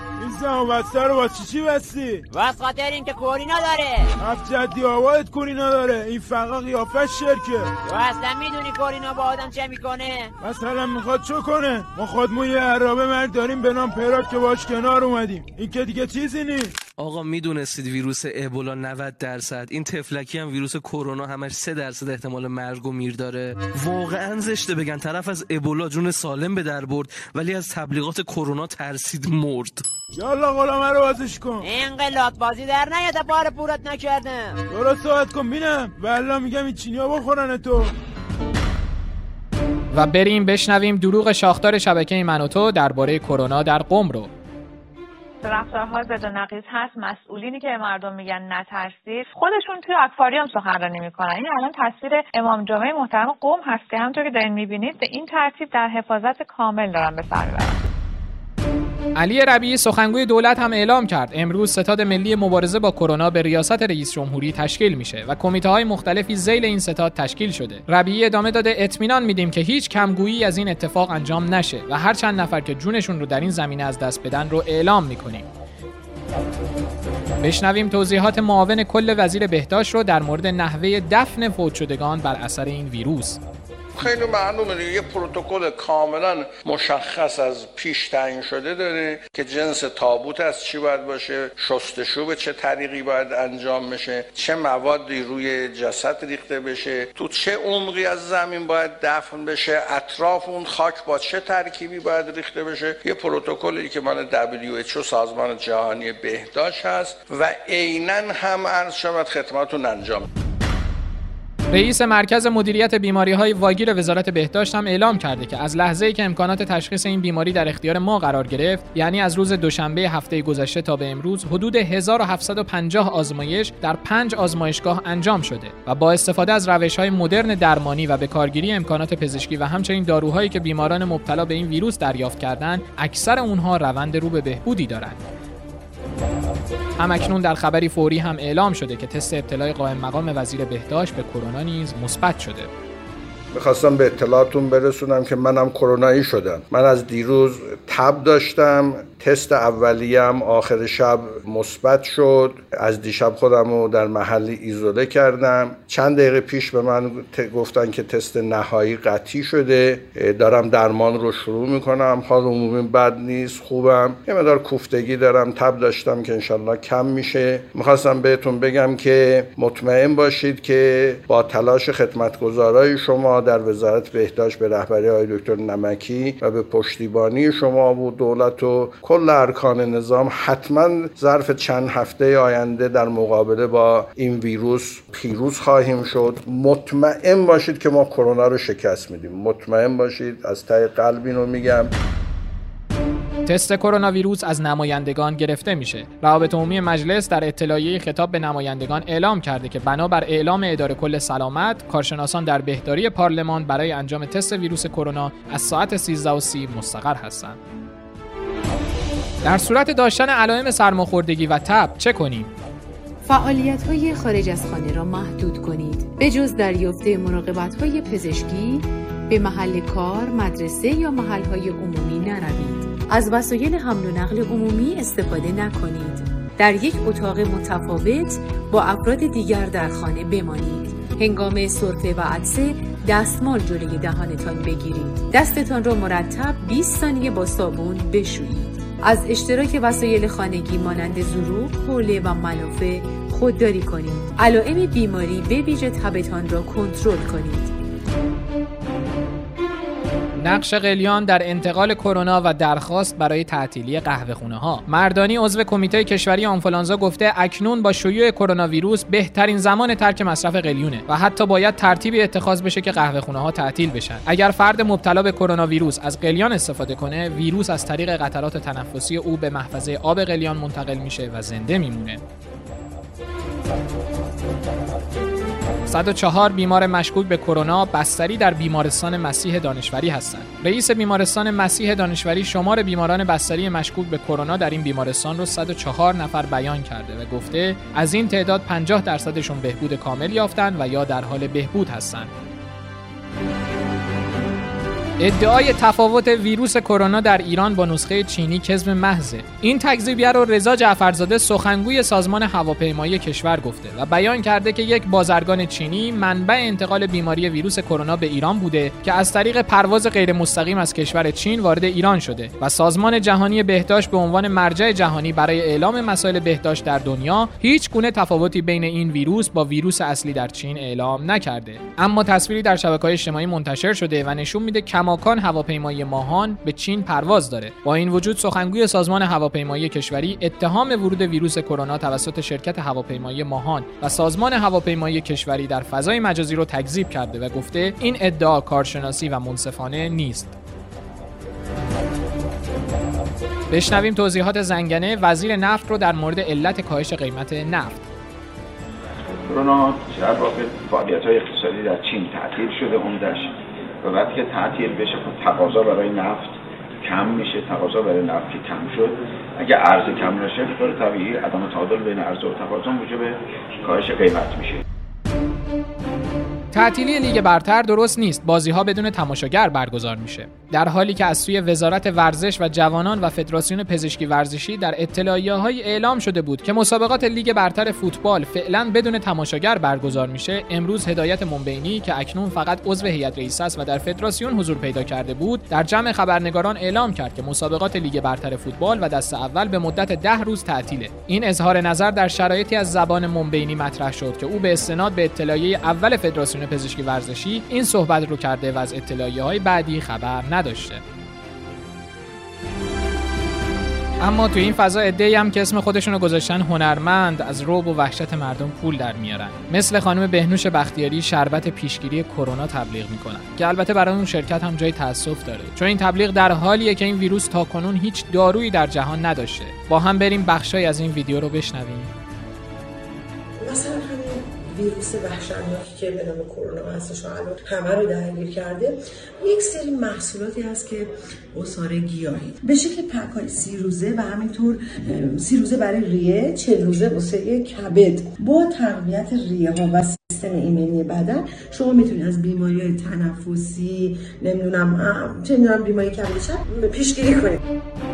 میگن بسته رو با چی چی بستی؟ واسه خاطر اینکه کورینا داره هفت جدی آبادت کورینا داره این فقط قیافش شرکه. تو اصلا می‌دونی کورینا با آدم چه می‌کنه؟ مثلا می‌خواد چه کنه؟ ما خودمون یه عرابه مرد داریم به نام پراک که باش کنار اومدیم. این که دیگه چیزی نیست. آقا می‌دونستید ویروس ابولا 90 درصد. این تفلکی هم ویروس کرونا همش 3 درصد احتمال مرگ و میر داره. واقعا زشته بگن. طرف از ابولا جون سالم به در برد ولی از تبلیغات کرونا ترسید مرد. یالا غلامه رو بازش کن. این قلات بازی در نیاد بار پورت نکردم. درست صحبت کن بینم. والله میگم این چینی ها بخورن تو. و بریم بشنویم دروغ شاخدار شبکه من و تو درباره کرونا در قم رو. رفتارهای ضد نقیض هست. مسئولینی که مردم میگن نترسید. خودشون توی اکواریوم سخنرانی می‌کنن. این الان تصویر امام جمعه محترم قوم هست که همونطور که دارین می‌بینید به این ترتیب در حفاظت کامل دارن به سر می‌برن. علی ربیعی سخنگوی دولت هم اعلام کرد. امروز ستاد ملی مبارزه با کرونا به ریاست رئیس جمهوری تشکیل میشه و کمیته های مختلفی زیل این ستاد تشکیل شده. ربیعی ادامه داده اطمینان میدیم که هیچ کمگویی از این اتفاق انجام نشه و هر چند نفر که جونشون رو در این زمینه از دست بدن رو اعلام می‌کنیم. بشنویم توضیحات معاون کل وزیر بهداشت رو در مورد نحوه دفن فوت شدگان بر اثر این ویروس. خیلی معلومه دیگه. یه پروتکل کاملا مشخص از پیش تعیین شده داره که جنس تابوت از چی باید باشه شستشو به چه طریقی باید انجام بشه چه موادی روی جسد ریخته بشه تو چه عمقی از زمین باید دفن بشه اطراف اون خاک با چه ترکیبی باید ریخته بشه. یه پروتکلی که مال WHO سازمان جهانی بهداشت هست و عینا هم عرض شود خدمتتون انجام. رئیس مرکز مدیریت بیماری های واگیر وزارت بهداشت هم اعلام کرده که از لحظه ای که امکانات تشخیص این بیماری در اختیار ما قرار گرفت یعنی از روز دوشنبه هفته گذشته تا به امروز حدود 1750 آزمایش در پنج آزمایشگاه انجام شده و با استفاده از روش های مدرن درمانی و به کارگیری امکانات پزشکی و همچنین داروهایی که بیماران مبتلا به این ویروس دریافت کردند اکثر اونها روند رو به بهبودی دارند. همکنون در خبری فوری هم اعلام شده که تست ابتلای قائم مقام وزیر بهداشت به کرونا نیز مثبت شده. می‌خواستم به اطلاعاتون برسونم که منم کرونایی شدم. من از دیروز تب داشتم. تست اولیم آخر شب مثبت شد. از دیشب خودم رو در محلی ایزوله کردم. چند دقیقه پیش به من گفتن که تست نهایی قطعی شده. دارم درمان رو شروع می‌کنم. حال عمومی بد نیست خوبم. یه مدار کوفتگی دارم. تب داشتم که انشالله کم میشه. می‌خواستم بهتون بگم که مطمئن باشید که با تلاش خدمتگزارای شما در وزارت بهداشت به رهبری های دکتر نمکی و به پشتیبانی شما و دولت و کل ارکان نظام حتما ظرف چند هفته آینده در مقابله با این ویروس پیروز خواهیم شد مطمئن باشید که ما کرونا رو شکست میدیم مطمئن باشید از ته قلب اینو میگم تست کرونا ویروس از نمایندگان گرفته میشه. روابط عمومی مجلس در اطلاعیه خطاب به نمایندگان اعلام کرده که بنابر اعلام اداره کل سلامت، کارشناسان در بهداری پارلمان برای انجام تست ویروس کرونا از ساعت 13:30 مستقر هستند. در صورت داشتن علائم سرماخوردگی و تب چه کنیم؟ فعالیت های خارج از خانه را محدود کنید. به جز دریافت مراقبت های پزشکی به محل کار، مدرسه یا محل های عمومی نروید. از وسایل حمل و نقل عمومی استفاده نکنید. در یک اتاق متفاوت با افراد دیگر در خانه بمانید. هنگام سرفه و عدسه دستمال جلوی دهانتان بگیرید. دستتان را مرتب 20 ثانیه با صابون بشویید. از اشتراک وسایل خانگی مانند ظروف، حوله و منافع خودداری کنید. علائم بیماری به ویژه تبتان را کنترل کنید. نقش قلیان در انتقال کرونا و درخواست برای تعطیلی قهوه خونه ها مردانی عضو کمیته کشوری آنفولانزا گفته اکنون با شیوع کرونا ویروس بهترین زمان ترک مصرف قلیونه و حتی باید ترتیبی اتخاذ بشه که قهوه خونه ها تعطیل بشن. اگر فرد مبتلا به کرونا ویروس از قلیان استفاده کنه ویروس از طریق قطرات تنفسی او به محفظه آب قلیان منتقل میشه و زنده میمونه. 104 بیمار مشکوک به کرونا بستری در بیمارستان مسیح دانشوری هستند. رئیس بیمارستان مسیح دانشوری شمار بیماران بستری مشکوک به کرونا در این بیمارستان رو 104 نفر بیان کرده و گفته از این تعداد 50 درصدشون بهبود کامل یافتن و یا در حال بهبود هستند. ادعای تفاوت ویروس کرونا در ایران با نسخه چینی کذب محضه. این تکذیبیه رو رضا جعفرزاده سخنگوی سازمان هواپیمایی کشور گفته و بیان کرده که یک بازرگان چینی منبع انتقال بیماری ویروس کرونا به ایران بوده که از طریق پرواز غیر مستقیم از کشور چین وارد ایران شده و سازمان جهانی بهداشت به عنوان مرجع جهانی برای اعلام مسائل بهداشت در دنیا هیچ گونه تفاوتی بین این ویروس با ویروس اصلی در چین اعلام نکرده. اما تصویری در شبکه‌های اجتماعی منتشر شده و نشون میده کماکان هواپیمای ماهان به چین پرواز داره. با این وجود سخنگوی سازمان هواپیمایی کشوری اتهام ورود ویروس کرونا توسط شرکت هواپیمایی ماهان و سازمان هواپیمایی کشوری در فضای مجازی رو تکذیب کرده و گفته این ادعا کارشناسی و منصفانه نیست. بشنویم توضیحات زنگنه وزیر نفت رو در مورد علت کاهش قیمت نفت. کرونا در واقع فعالیت اقتصادی در چین تعطیل شده؟ عمدش و وقتی که تعطیل بشه خب تقاضا برای نفت کم میشه تقاضا برای نفت که کم شد. اگر عرض کم نشه طبیعی عدم تعادل بین عرضه و تقاضا موجب کاهش قیمت میشه. تعطیلی لیگ برتر درست نیست. بازی ها بدون تماشاگر برگزار میشه. در حالی که از سوی وزارت ورزش و جوانان و فدراسیون پزشکی ورزشی در اطلاعیه های اعلام شده بود که مسابقات لیگ برتر فوتبال فعلا بدون تماشاگر برگزار میشه امروز هدایت منبینی که اکنون فقط عضو هیئت رئیس است و در فدراسیون حضور پیدا کرده بود در جمع خبرنگاران اعلام کرد که مسابقات لیگ برتر فوتبال و دست اول به مدت ده روز تعطیله. این اظهار نظر در شرایطی از زبان منبینی مطرح شد که او به استناد به اطلاعیه اول فدراسیون پزشکی ورزشی این صحبت رو کرده و از اطلاعیه های بعدی خبر نداشته. اما تو این فضا ای هم که اسم خودشونو گذاشتن هنرمند از روب و وحشت مردم پول در میارن. مثل خانم بهنوش بختیاری شربت پیشگیری کرونا تبلیغ می‌کنن. که البته برای اون شرکت هم جای تاسف داره. چون این تبلیغ در حالیه که این ویروس تا کنون هیچ دارویی در جهان نداشته. با هم بریم بخشای از این ویدیو رو بشنویم. ویروس وحشتناکی که به نام کرونا هستش و الان همه رو درگیر کرده. یک سری محصولاتی هست که اصاره گیاهی. به شکل پک های سی روزه و همینطور سی روزه برای ریه چه روزه واسه کبد. با تقویت ریه ها و سیستم ایمنی بدن شما می‌تونید از بیماری های تنفسی نمی‌دونم چه بیماری کبد پیشگیری کنید.